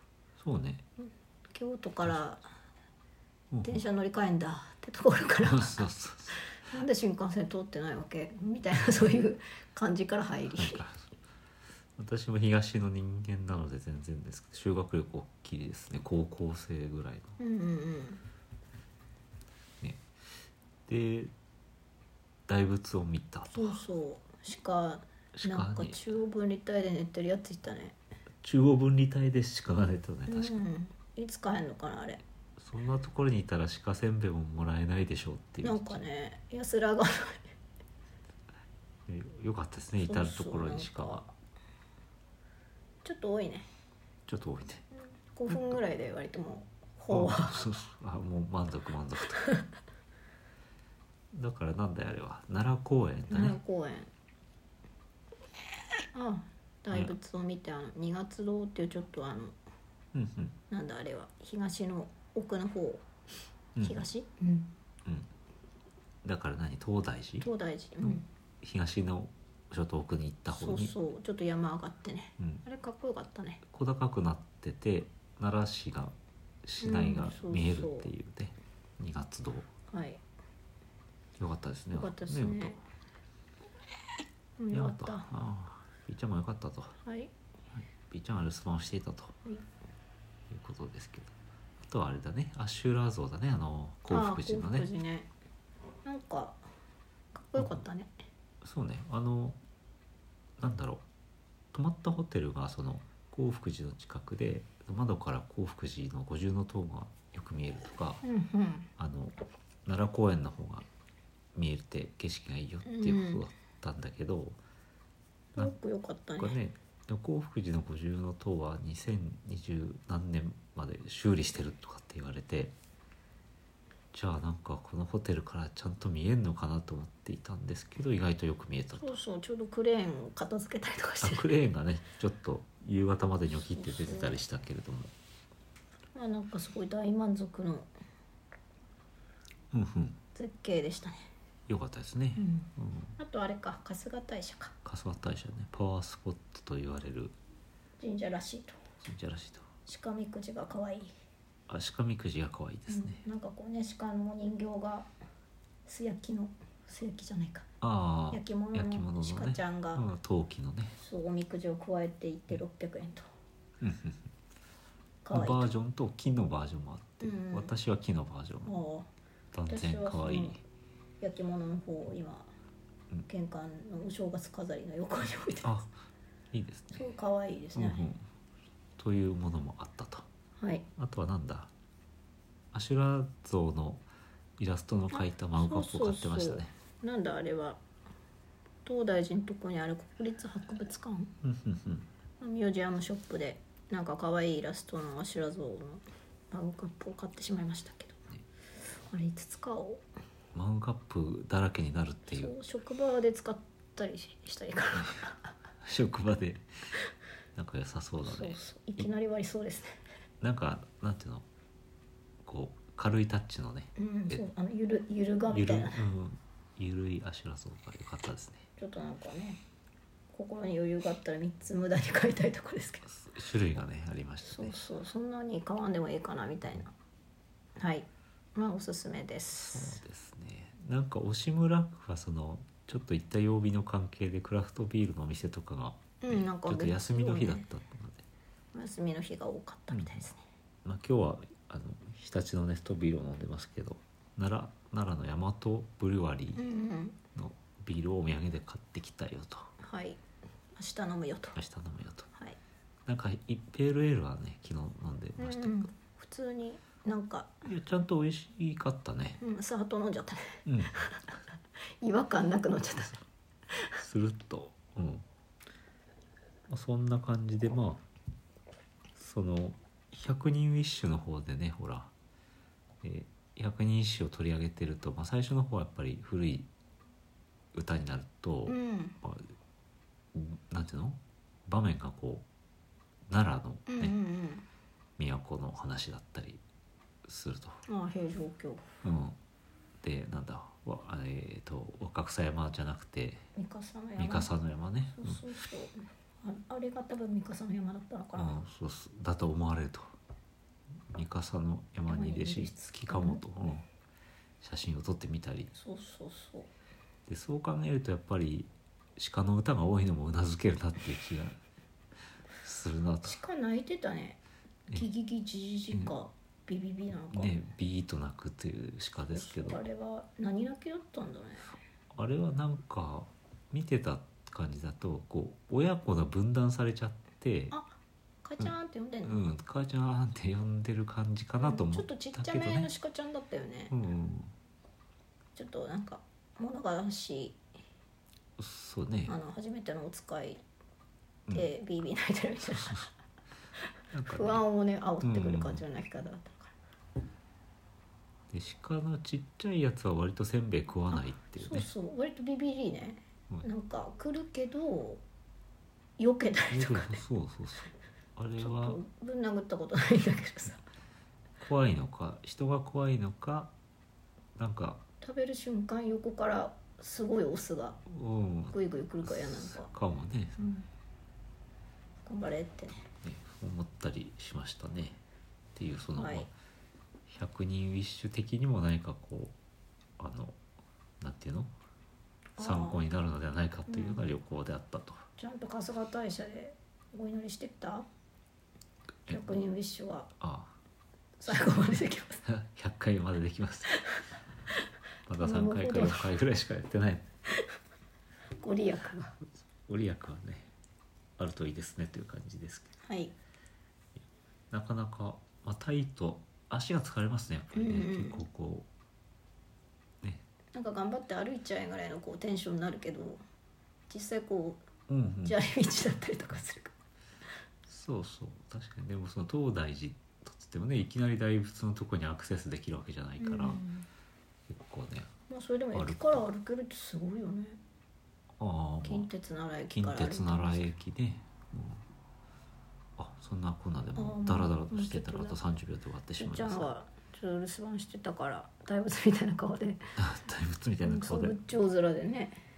そうね、京都からうんうん電車乗り換えんだってところからそうそうそ うなんで新幹線通ってないわけみたいな そういう感じから入りなんか私も東の人間なので全然ですけど修学旅行大きいですね高校生ぐらいのうんうんうんねで大仏を見たとそうそう鹿なんか鹿に中央分離帯で寝てるやついたね中央分離帯で鹿が出たね確かに、うんいつ帰んのかなあれそんなところにいたら鹿せんべいももらえないでしょうっていうなんかね安らがないねよかったですね至る所に鹿はちょっと多いねちょっと多いね5分ぐらいで割ともうほ うああもう満足満足とだからなんだよあれは奈良公園だ奈良ね公園あ大仏を見てあの二月堂っていうちょっとあのうんうんなんだあれは東の奥の方うん東、うん、だから何東大寺東大寺、ううんん東の所東区に行った方そにうそうちょっと山上がってねうん、あれかっこよかったね小高くなってて奈良市が市内うんがそうそう見えるっていうね、二月堂はいよかったですねよかったですね本うん当よよかっかったたああピーちゃんもよかったとはいピーちゃんは留守番をしていたとはいいうことですけどあとはあれだねアッシュラー像だねあの幸福寺のあー幸ね福寺ねなんかかっこよかったね、そうねあのなんだろう泊まったホテルがその幸福寺の近くで窓から幸福寺の五重塔がよく見えるとかうんうんあの奈良公園の方が見えて景色がいいよっていうことだったんだけど、すごく良かったね僕はね幸福寺の五重塔は2020何年まで修理してるとかって言われてじゃあなんかこのホテルからちゃんと見えんのかなと思っていたんですけど意外とよく見えたとそうそうちょうどクレーンを片付けたりとかしてあるクレーンがねちょっと夕方までに起きって出てたりしたけれどもまあなんかすごい大満足のうんうん絶景でしたね、よかったですね、うん、あとあれか春日大社か春日大社ねパワースポットと言われる神社らしいと神社らしいと鹿みくじが可愛いあ鹿みくじが可愛いですね、うん、なんかこうね鹿の人形が素焼きの素焼きじゃないかああ焼き物焼き物ののね鹿ちゃんが、うん陶器のね、そうおみくじを加えていて600円とうんうん可愛いバーとジョンと木のバージョンもあって、うん私は木のバージョンも断然可私愛いはう焼き物の方を今、うん玄関のお正月飾りの横に置いてまあいいですすねすごい可愛いですねう、んうん、というものもあったとはいあとはなんだアシュラ像のイラストの描いた漫画ップを買ってましたねなんだあれは東大寺のとこにある国立博物館うんうんうんミュージアムショップでなんか可愛いイラストのアシュラ像のマグカップを買ってしまいましたけど、ねあれいつ使おう漫画ップだらけになるっていそうう職場で使ったりししたいから、職場でなんか良さそうだそうねそういきなり割りそうですねなんかなんていうのこう軽いタッチのねうんえそうあのゆるゆるがみゆたる、う、いなんゆるいアシュラソウが良かったですねちょっとなんかね心に余裕があったら3つ無駄に買いたいとこですけど種類がねありましたそうねそうそんなに買わんでもいいかなみたいなはいまあおすすめですそうですねなんか押村区はそのちょっと行った曜日の関係でクラフトビールのお店とかが、うねんなんかちょっと休みの日だっ月曜ねたので、お休みの日が多かったみたいですね、まあ、今日はあの日立のネストビールを飲んでますけど奈良奈良の大和ブリュワリうん、うんーのビールをお土産で買ってきたよとはい明日飲むよと明日飲むよとはい、なんかいペールエールはね昨日飲んでうんましたけうど、ん普通になんか、いやちゃんと美味しかったねうん、さーっと飲んじゃったね うん違和感なく飲んじゃったねするっと、うんまあ、そんな感じでまあその100人ウィッシュの方でねほら、えー100人ウィッシュを取り上げてると、まあ、最初の方はやっぱり古い歌になると、うんまあ、なんていうの場面がこう奈う良んのうね、ん都の話だったりすると。うんああ平城京うん、でなんだわえー、と若草山じゃなくて三笠の山三笠の山ね。そううんそうそうああれが多分三笠の山だったのかな、うん、そうっすだと思われると三笠の山に弟子つきかもと、うん写真を撮ってみたりそうそうそうでそう考えるとやっぱり鹿の歌が多いのもうなずけるなっていう気がするなと鹿泣いてたねえギギギジジジか、ビビビなのか、ねビートなくという鹿ですけどあれは何泣きだったんだねあれはなんか見てた感じだとこう親子が分断されちゃってあカチャーンって呼んでん「うの、ん母ちゃん」って呼んでる感じかなと思ちょっっとちったちゃけどめのね。鹿ちゃんだったよね、うんちょっとなんか物悲しいそうねあの初めてのお使いうんでビービー泣いてるみたいな、なんかね不安をね煽ってくる感じの泣き方だったかで鹿のちっちゃいやつは割とせんべい食わないっていうそうねそう割とビビりねはいなんか来るけど避けたりとかねそうそうそうあれちょっはとぶん殴ったことないんだけどさ怖いのか人が怖いのかなんか食べる瞬間横からすごいオスがうんグイグイ来るから嫌なのか、かもねうん、頑張れってねね思ったりしましたねっていうその、はい100人ウィッシュ的にも何かこうあのなんていうのあー参考になるのではないかというような旅行であったと、ちゃんと春日大社でお祈りしてったえ100人ウィッシュはあ 最後までできますあ100回までで きますまだなるほ3ど回か4回ぐらいしかやってないご利益がご利益はねあるといいですねという感じですけどはいなかなか、まあ、タイと足が疲れますねやっぱりね、うんうん結構こうねなんか頑張って歩いちゃえぐらいのこうテンションになるけど実際こうんううん砂利道だったりとかするかそうそう確かにでもその東大寺とつってもねいきなり大仏のとこにアクセスできるわけじゃないら、から、うん結構ねまあ、それでも駅から歩けるってすごいよねああ、ま近あ鉄奈良駅近から歩いて鉄奈良駅ね、うんあそんなこんなであーももうダラダラとしてたらもあうちょとっと30秒で終わってししまんいちゃますんががちょっと留守番してたから大仏みたいな顔で大仏みたいなそ顔うで仏頂面でね